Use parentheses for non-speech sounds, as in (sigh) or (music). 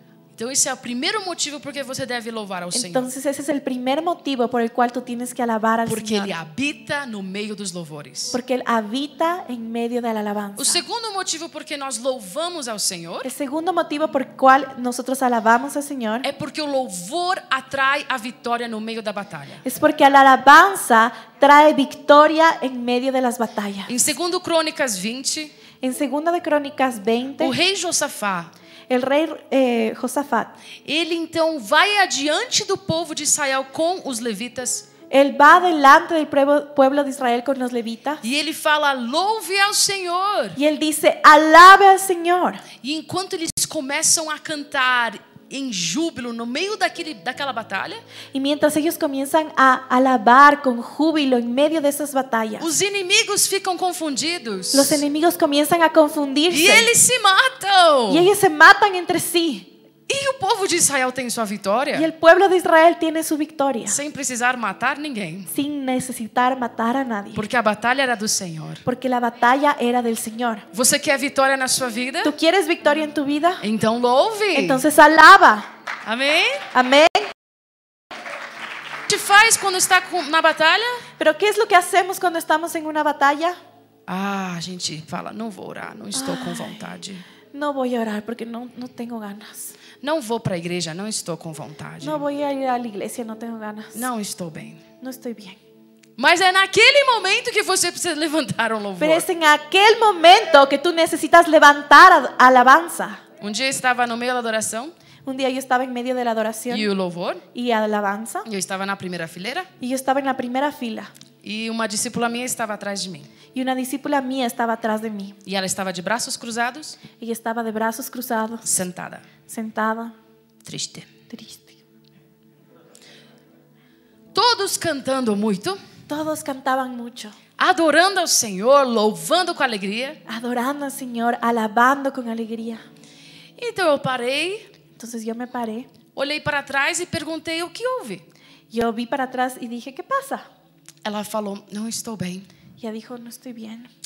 Então esse é o primeiro motivo porque você deve louvar ao Senhor. Entonces ese es el primer motivo por el cual tú tienes que alabar al Porque Señor. Ele habita no meio dos louvores. Porque Él habita en medio de la O alabanza. segundo motivo porque nós louvamos ao Senhor El segundo motivo por el cual nosotros alabamos al Señor é porque o louvor atrai a vitória no meio da batalha. es porque la alabanza trae victoria en medio de las batallas. Em 2 Crônicas 20, En 2 de Crónicas o 20, rei Josafá, el rey eh, Josafat, ele então vai adiante do povo de Israel com os levitas él va delante del pueblo pueblo de Israel con los levitas e ele fala: "Louve ao Senhor". y él dice, alabe al Señor. E enquanto eles começam a cantar em júbilo no meio daquele, daquela batalha, Y mientras ellos comienzan a alabar con júbilo en medio de esas batallas, os inimigos ficam confundidos. los enemigos comienzan a confundirse E eles se matam. y ellos se matan entre sí. E o povo de Israel tem sua vitória Y el pueblo de Israel tiene su victoria sem precisar matar ninguém, sin necesitar matar a nadie, porque a batalha era do Senhor. porque la batalla era del Señor. Você quer vitória na sua vida? ¿Tú quieres victoria en tu vida? Então louve. Entonces alaba. Amém? Amén. O que faz quando está com- na batalha? Pero ¿qué es lo que hacemos cuando estamos en una batalla? Ah, a gente fala, não vou orar, não estou com vontade. No voy a orar porque no, no tengo ganas. Não vou para a igreja, não estou com vontade. No voy a ir a la iglesia, no tengo ganas. Não estou bem. No estoy bien. Mas é naquele momento que você precisa (laughs) levantar um louvor. Pero es en aquel momento que tú necesitas levantar ad- alabanza. Um dia eu estava no meio da adoração Un día yo estaba en medio de la adoración e o louvor. y alabanza Eu estava na primeira fileira y yo estaba en la primera fila e uma discípula minha estava atrás de mim. y una discípula mía estaba atrás de mí. E ela estava de braços cruzados, Ella estaba de brazos cruzados, sentada, sentada, triste. triste. Todos cantando muito, Todos cantaban mucho, adorando ao Senhor, louvando com alegria. adorando al Señor, alabando con alegría. Então eu parei, Entonces yo me paré, olhei para trás e perguntei o que houve. yo vi para atrás y dije, ¿qué pasa? Ela falou: "Não estou bem". Ella dijo, no estoy bien.